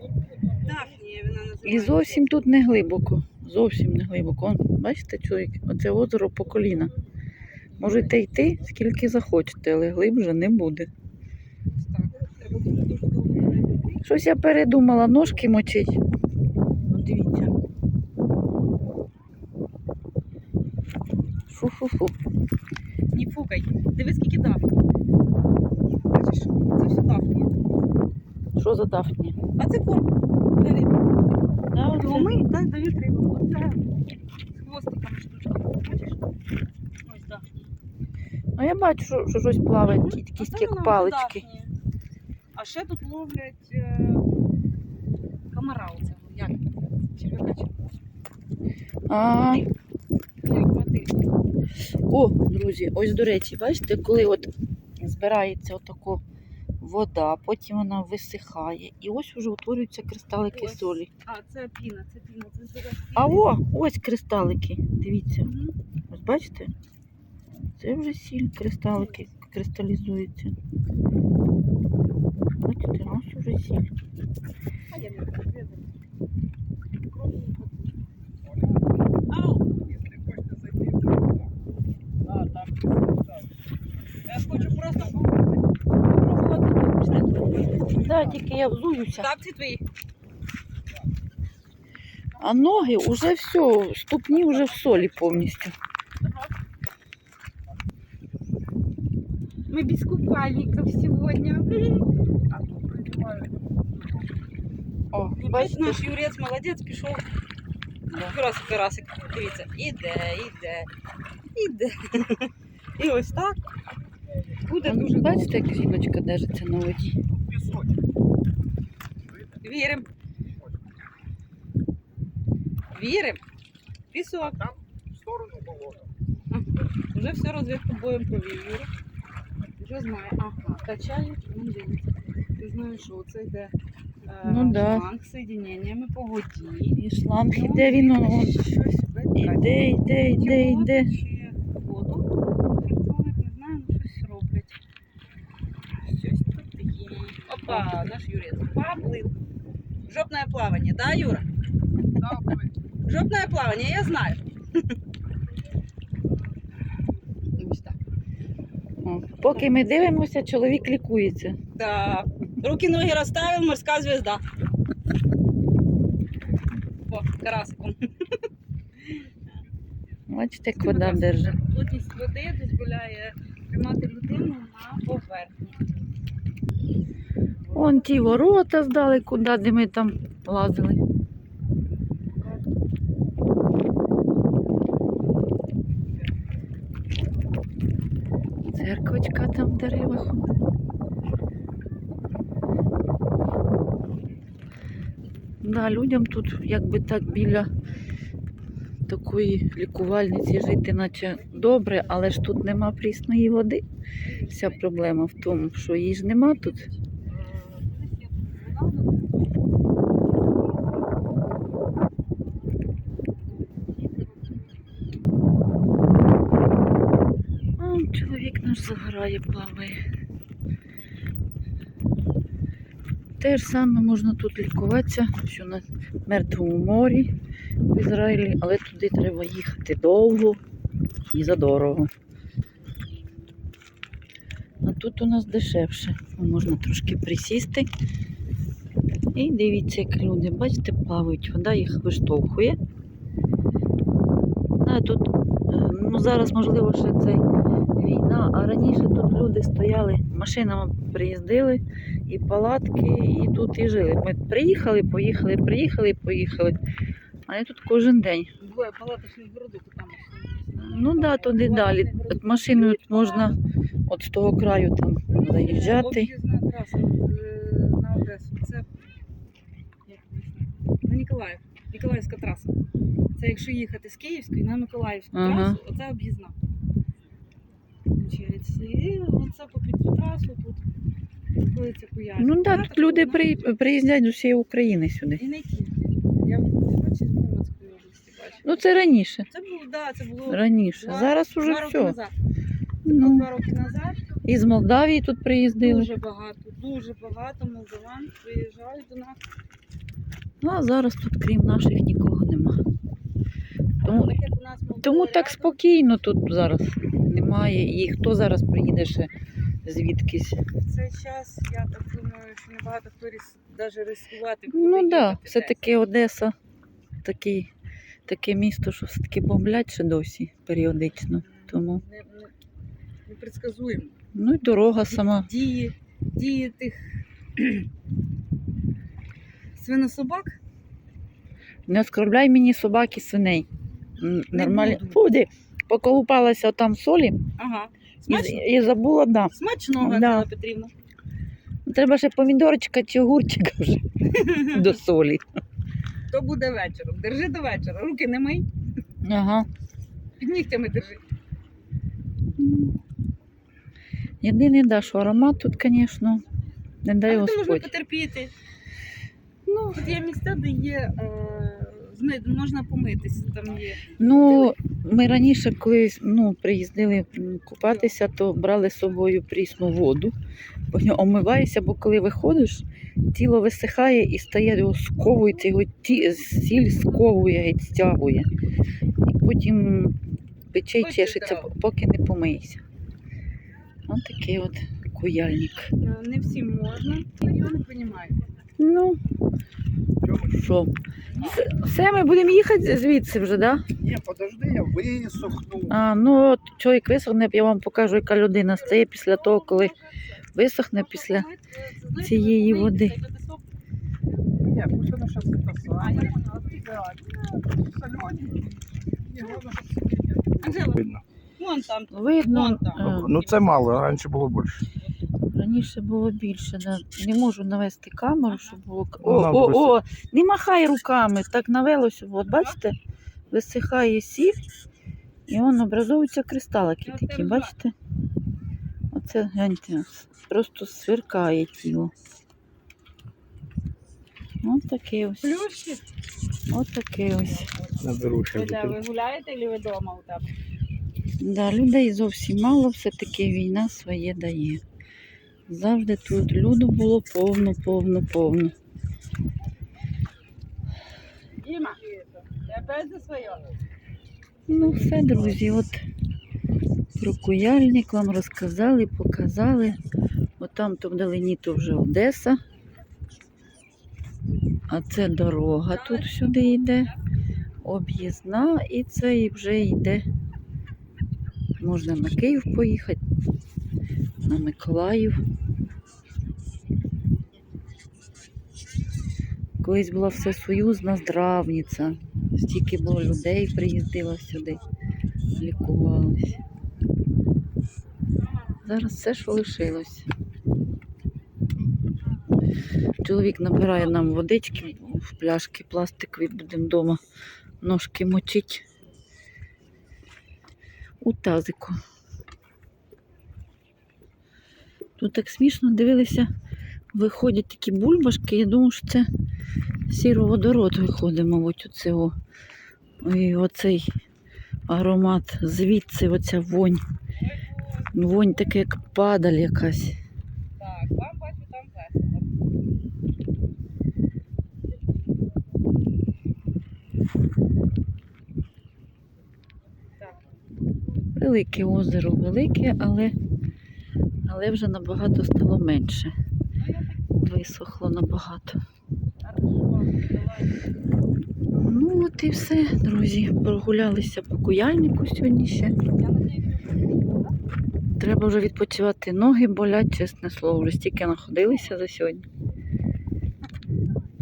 І зовсім тут не глибоко. Зовсім не глибоко. Бачите, чоловік, оце озеро по коліна. Можете йти скільки захочете, але глибше не буде. Так, треба дуже дуже довго. Щось я передумала ножки мочить. Ну, дивіться. Фу-фу-фу. Не фукай. Диви, скільки дафні. Бачиш, це все дафнія. Що за дафні? А це корм для риб. Да, Його оце. ми дай дають рибу. Оце з хвостиками штучка. Бачиш? Ось дафнія. Ну я бачу, що, що щось плаває, якісь як палички. дафнія. А ще тут ловлять е, комара оцього. Як? Черв'яка. А, Ну. О, друзі, ось до речі, бачите, коли от збирається отако вода, потім вона висихає, і ось вже утворюються кристалики Ось. солі. А, це піна, це піна. Це збираєш А о, ось кристалики. Дивіться, Мгм. ось бачите? Це вже сіль, кристалики кристалізуються бачите, нас уже сіль. Я хочу просто попробувати. Да, тільки я взуюся. Тапці твої. А ноги уже все, ступні вже в солі повністю. Ми без купальников сьогодні. О, бачите? Наш юрець молодець пішов. Карасик, карасик, и іде, іде, іде. І ось так. Буде Он, дуже Бачите, як жіночка держиться на воді. Віримо. Віримо. Пісок. Там в сторону болота. Вже все розвідку боєм повів, Юрик. Вже знає. Ага, качають, він дивиться. Ти знаєш, що це йде е, Ну да. шланг з соєдиненнями по воді. І шланг Ну, іде він, он, он. щось витратить. іде, йде, йде, йде. Чи воду фільтрують, не знаю, ну щось роблять. Щось тут є. Опа, наш Юрець поплив. Жопне плавання, да, Юра? Там ви Жопне плавання, я знаю. Так. Поки ми дивимося, чоловік лікується. Да. Руки ноги розставив, морська звезда. О, карасиком. Бачите, як вода держить. Плотність води дозволяє тримати людину на поверхні. Вон ті ворота здали, куди де ми там лазили. Церквочка там в деревах. Да, людям тут якби так біля такої лікувальниці жити, наче добре, але ж тут нема прісної води. Вся проблема в тому, що її ж нема тут. Чоловік наш загорає, плаває. Те ж саме можна тут лікуватися, що на Мертвому морі в Ізраїлі, але туди треба їхати довго і задорого. А тут у нас дешевше. Можна трошки присісти. І дивіться, як люди, бачите, плавають, вода їх виштовхує. Да, тут, е, ну зараз, можливо, ще це війна, а раніше тут люди стояли, машинами приїздили, і палатки, і тут і жили. Ми приїхали, поїхали, приїхали, поїхали. А я тут кожен день. Двоє палаточних городок там. Ну так, да, туди далі. От машиною можна от з того краю там заїжджати. Траса е, на Одесу. Це на Ніколаїв. Ніколаївська траса. Це якщо їхати з Київської на Миколаївську Ага. трасу, оце об'їзна. Получається. І оце по цю трасу тут знаходиться Куяльська. Ну так, да, тут люди при, приїздять з усієї України сюди. І не тільки. Я в Хмельницькій області бачу. Ну це раніше. Це було, да, це було Раніше. Два- Зараз уже два роки все. назад. Ну, Два роки назад із Молдавії тут приїздили. дуже багато, дуже багато молдаван приїжджають до нас. Ну а зараз тут, крім наших, нікого нема. Тому, тому так спокійно тут зараз немає. І хто зараз приїде ще звідкись? В цей час я так думаю, що небагато хто ріс, навіть ризикувати. буде Ну так, да, все-таки. Одеса такий, таке місто, що все-таки бомблять ще досі періодично. Тому. Не, не, непредсказуємо. Ну і дорога сама. Дії, дії тих свинособак. Не оскорбляй мені собаки свиней. Нормально. Фуди, поколупалася там солі Ага. І, Смачно? і забула, да. Смачного, Да. Антона Петрівна. Треба ще помідорчика чи огурчика вже до солі. То буде вечором. Держи до вечора. Руки не мий, Ага. під нігтями держи. Єдине, да, що аромат тут, звісно, не дай Але то можна Господь. потерпіти. Ну, тут є місця, де є е, можна помитися. Там є. Ну, ми раніше, коли ну, приїздили купатися, то брали з собою прісну воду. Потім омиваєшся, бо коли виходиш, тіло висихає і стає його сковується, його ті, сіль сковує, стягує. І потім пече й чешеться, поки не помиєшся. Ось такий от куяльник. Ну, Не всім можна. Я не розумію. Ну, що? Все- ми будемо їхати звідси вже, так? Да? Ні, подожди, я висохну. А, ну от чоловік висохне, я вам покажу, яка людина стає після того, коли висохне після цієї води. Ні, пусть вона зараз саме. Солененький. Ні, головне, щоб Анжела, видно. вон там. Видно, Вон там. Ну це мало, раніше було більше. Раніше було більше. Да. Не можу навести камеру, щоб було. О, нам о, просто- о, не махай руками, так навелося. От бачите, висихає сів, і он образовуються кристалики такі, бачите? Оце гляньте, просто сверкає тіло. Ось таке ось. Плющить. Ось таке ось. Ви де, ви гуляєте чи ви вдома у тебе? Да, людей зовсім мало, все-таки війна своє дає. Завжди тут люду було повно, повно, повно. Діма, опять за своє? Ну, все, друзі, от про куяльник вам розказали, показали. От там то вдалині то вже Одеса. А це дорога тут сюди йде. Об'їзна і це і вже йде. Можна на Київ поїхати, на Миколаїв. Колись була всесоюзна здравниця. Стільки було людей приїздило сюди, лікувалися. Зараз все, що лишилось. Чоловік набирає нам водички в пляшки пластикові, будемо вдома ножки мочити у тазику. Тут так смішно дивилися, виходять такі бульбашки. Я думаю, що це сіроводород виходить, мабуть, у цього. І оцей аромат звідси, оця вонь. Вонь така, як падаль якась. Так, вам бачу там весело. Велике озеро, велике, але, але вже набагато стало менше. Висохло набагато. Ну от і все, друзі. Прогулялися по куяльнику сьогодні ще. Треба вже відпочивати. Ноги болять, чесне слово. Вже стільки находилися за сьогодні.